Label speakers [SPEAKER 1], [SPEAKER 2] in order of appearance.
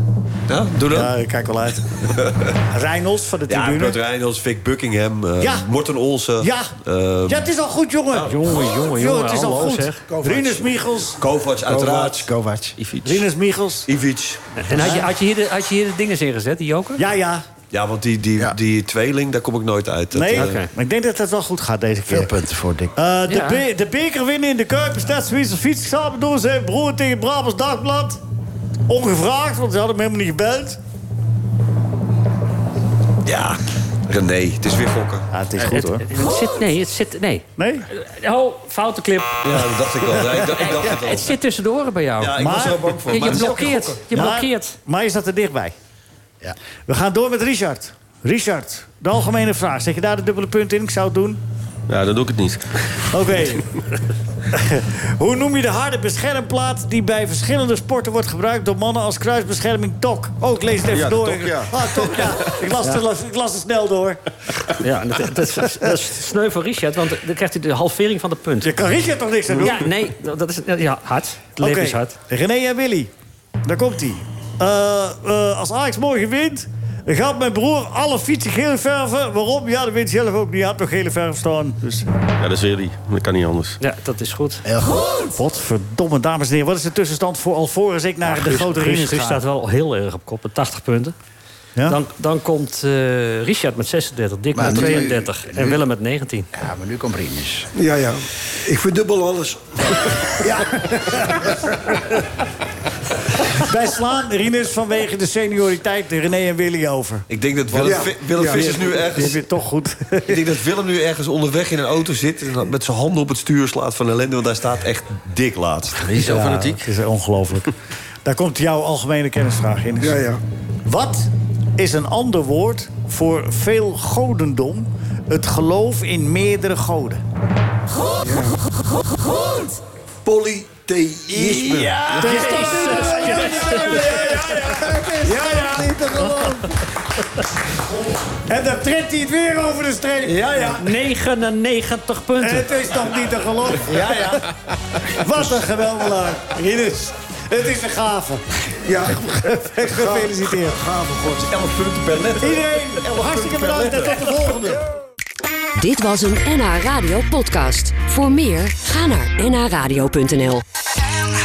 [SPEAKER 1] Ja, doe dat.
[SPEAKER 2] Ja, ik kijk wel uit. Reynolds van de
[SPEAKER 1] Ja,
[SPEAKER 2] tribune.
[SPEAKER 1] Bert Reynolds, Vic Buckingham, eh,
[SPEAKER 2] Ja.
[SPEAKER 1] Morten Olsen.
[SPEAKER 2] Ja.
[SPEAKER 1] eh,
[SPEAKER 2] ja, het is al goed, jongen.
[SPEAKER 3] jongen,
[SPEAKER 2] Goh,
[SPEAKER 3] jongen,
[SPEAKER 2] joh, Het
[SPEAKER 3] jongen,
[SPEAKER 2] is al
[SPEAKER 3] hallo,
[SPEAKER 2] goed.
[SPEAKER 3] zeg.
[SPEAKER 2] Rinus Michels.
[SPEAKER 1] Kovac, uiteraard.
[SPEAKER 4] Kovac.
[SPEAKER 1] Ivic.
[SPEAKER 2] Rinus Michels.
[SPEAKER 1] Ivic.
[SPEAKER 3] En had je, had, je hier de, had je hier de dingen in gezet, die joker?
[SPEAKER 2] Ja, ja.
[SPEAKER 1] Ja, want die, die,
[SPEAKER 4] Ja.
[SPEAKER 1] die tweeling, daar kom ik nooit uit. Dat,
[SPEAKER 2] Nee,
[SPEAKER 1] eh,
[SPEAKER 3] Oké.
[SPEAKER 2] maar ik denk dat het wel goed gaat deze keer.
[SPEAKER 4] Veel punten voor Dick.
[SPEAKER 2] Eh, de,
[SPEAKER 3] Ja.
[SPEAKER 2] be- de beker winnen in de Kuip is net zoiets als fietsen samen door zijn broer tegen het Brabants Dagblad. Ongevraagd, want ze hadden hem helemaal niet gebeld.
[SPEAKER 1] Ja, René, het is weer gokken.
[SPEAKER 2] Ja, het is goed hoor.
[SPEAKER 3] Het, het zit, nee, het zit... Nee.
[SPEAKER 2] Nee?
[SPEAKER 3] Oh, foute clip.
[SPEAKER 1] Ja, dat dacht ik al. Ja, ik, dacht- ik dacht het al.
[SPEAKER 3] Het zit tussen de oren bij jou.
[SPEAKER 1] Ja, ik was
[SPEAKER 2] Maar-
[SPEAKER 1] er wel bang voor.
[SPEAKER 3] je,
[SPEAKER 1] maar
[SPEAKER 3] je
[SPEAKER 1] het is lekker
[SPEAKER 3] blokkeert. Je
[SPEAKER 2] Ja,
[SPEAKER 3] blokkeert.
[SPEAKER 2] Maar je zat er dichtbij.
[SPEAKER 4] Ja.
[SPEAKER 2] We gaan door met Richard. Richard, de algemene vraag. Zeg je daar de dubbele punt in? Ik zou het doen.
[SPEAKER 5] Ja, dan doe ik het niet.
[SPEAKER 2] Oké. Hoe noem je de harde beschermplaat die bij verschillende sporten wordt gebruikt door mannen als kruisbescherming TOC? Oh, ik lees het even
[SPEAKER 5] Ja, de
[SPEAKER 2] door.
[SPEAKER 5] tok, ja.
[SPEAKER 2] Ah, TOC, ja. Ik las, te- las- ik las het snel door.
[SPEAKER 3] Ja, en dat, dat, is, dat is sneu voor Richard, want dan krijgt hij de halvering van de punt.
[SPEAKER 2] Je kan Richard toch niks aan doen?
[SPEAKER 3] Ja, nee, dat dat is ja, hard. Het leven is hard.
[SPEAKER 2] René en Willy. Daar komt hij. als Ajax morgen wint, dan gaat mijn broer alle fietsen geel verven. Waarom? Ja, dat weet hij zelf ook niet. Hij had nog gele verf staan. Dus.
[SPEAKER 5] Ja, dat is Willy. Dat kan niet anders.
[SPEAKER 3] Ja, dat is goed.
[SPEAKER 2] Wat verdomme, dames en heren. Wat is de tussenstand voor alvorens ik naar de
[SPEAKER 3] Guus-
[SPEAKER 2] grote
[SPEAKER 3] Guus-
[SPEAKER 2] ring
[SPEAKER 3] Guus
[SPEAKER 2] ga?
[SPEAKER 3] staat wel heel erg op kop, met 80 punten.
[SPEAKER 2] Ja?
[SPEAKER 3] Dan, dan komt eh, Richard met 36, Dick
[SPEAKER 4] Maar
[SPEAKER 3] met
[SPEAKER 4] nu-
[SPEAKER 3] 32 en Willem met 19.
[SPEAKER 4] Ja, maar nu komt Rinus.
[SPEAKER 6] Ja, ja. Ik verdubbel alles.
[SPEAKER 2] Wij slaan Rinus vanwege de senioriteit de René en Willy over.
[SPEAKER 1] Ik denk dat Willem,
[SPEAKER 6] Ja.
[SPEAKER 1] Vi- Willem
[SPEAKER 6] Ja.
[SPEAKER 1] Vissers nu
[SPEAKER 2] Die
[SPEAKER 1] ergens...
[SPEAKER 2] heb je toch goed.
[SPEAKER 1] Ik denk dat Willem nu ergens onderweg in een auto zit... en dat met zijn handen op het stuur slaat van ellende... want daar staat echt dik laatst.
[SPEAKER 7] Niet zo fanatiek.
[SPEAKER 2] Het is ongelooflijk. Daar komt jouw algemene kennisvraag in.
[SPEAKER 6] Ja, ja.
[SPEAKER 2] Wat is een ander woord voor veel godendom? Het geloof in meerdere goden.
[SPEAKER 6] Polytheïsme.
[SPEAKER 2] Ja, ja, niet te geloven. En dan trekt hij het weer over de streep. Ja, ja.
[SPEAKER 3] 99 punten.
[SPEAKER 2] Het is toch niet te geloven? Ja, ja. Wat een geweldenaar. Rinus, het is een gave.
[SPEAKER 6] Ja,
[SPEAKER 2] Gefeliciteerd.
[SPEAKER 6] gave god.
[SPEAKER 1] 11 punten per letter.
[SPEAKER 2] Iedereen, hartstikke bedankt en tot de volgende.
[SPEAKER 8] Dit was een NH Radio podcast. Voor meer, ga naar nhradio.nl.